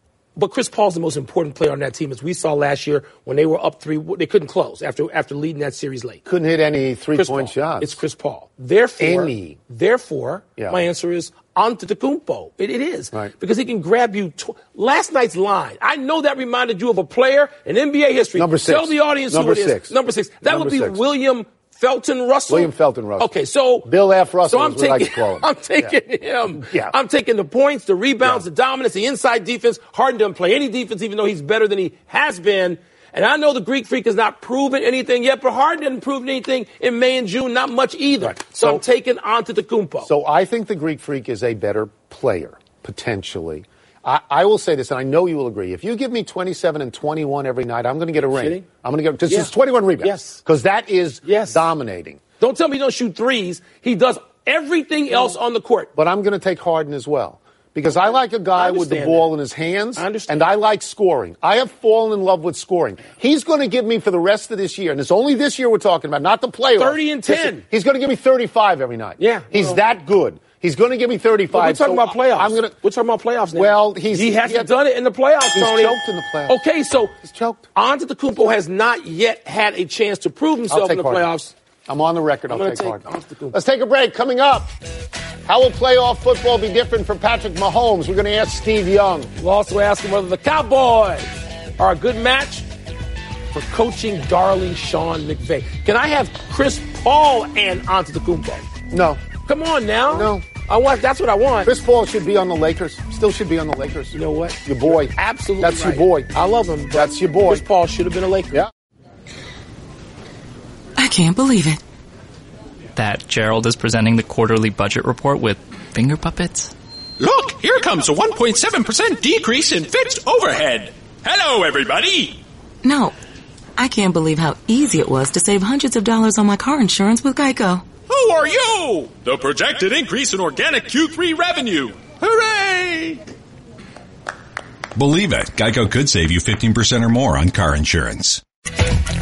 But Chris Paul's the most important player on that team, as we saw last year when they were up three. They couldn't close after after leading that series late. Couldn't hit any three Chris point Paul. shots. It's Chris Paul. Therefore, Any. therefore, Yeah. my answer is Antetokounmpo. It, it is Right. because he can grab you. Tw- Last night's line. I know that reminded you of a player in NBA history. Number six. Tell the audience Number who it is. six. Number six. That Number would be six. William. Felton Russell. William Felton Russell. Okay, so Bill F. Russell So I'm is what taking, I call him. I'm taking him. Yeah. I'm taking the points, the rebounds, Yeah. the dominance, the inside defense. Harden doesn't play any defense, even though he's better than he has been. And I know the Greek Freak has not proven anything yet, but Harden didn't prove anything in May and June, not much either. So, So- I'm taking Antetokounmpo. So I think the Greek Freak is a better player, potentially. I, I will say this, and I know you will agree. If you give me 27 and 21 every night, I'm going to get a ring. Kidding? I'm going to get because Yeah. it's 21 rebounds. Yes. because that is Yes. dominating. don't tell me he don't shoot threes. He does everything else on the court. But I'm going to take Harden as well because I like a guy I with the understand ball that. in his hands, I understand. and I like scoring. I have fallen in love with scoring. He's going to give me for the rest of this year, and it's only this year we're talking about, not the playoffs. 30 and This- 10. He's going to give me 35 every night. Yeah, he's well- that good. He's going to give me 35. But we're talking so about playoffs. I'm going to. We're talking about playoffs now. Well, he's- he hasn't he had- done it in the playoffs. He's Tony. choked in the playoffs. Okay, so He's choked. Antetokounmpo has not yet had a chance to prove I'll himself in take the Harden. playoffs. I'm on the record. I'll gonna take, take Harden. Antetokounmpo. Let's take a break. Coming up, how will playoff football be different for Patrick Mahomes? We're going to ask Steve Young. We'll also ask him whether the Cowboys are a good match for coaching darling Sean McVay. Can I have Chris Paul and Antetokounmpo? No, Come on now. No. I want. That's what I want. Chris Paul should be on the Lakers. Still should be on the Lakers. you know what? Your boy. You're Absolutely. That's your right. boy. I love him. but That's your boy. Chris Paul should have been a Laker. Yeah. I can't believe it. that Gerald is presenting the quarterly budget report with finger puppets? Look, here comes a 1.7% decrease in fixed overhead. Hello, everybody. No, I can't believe how easy it was to save hundreds of dollars on my car insurance with Geico. Who are you? The projected increase in organic Q3 revenue. Hooray! Believe it, Geico could save you 15% or more on car insurance.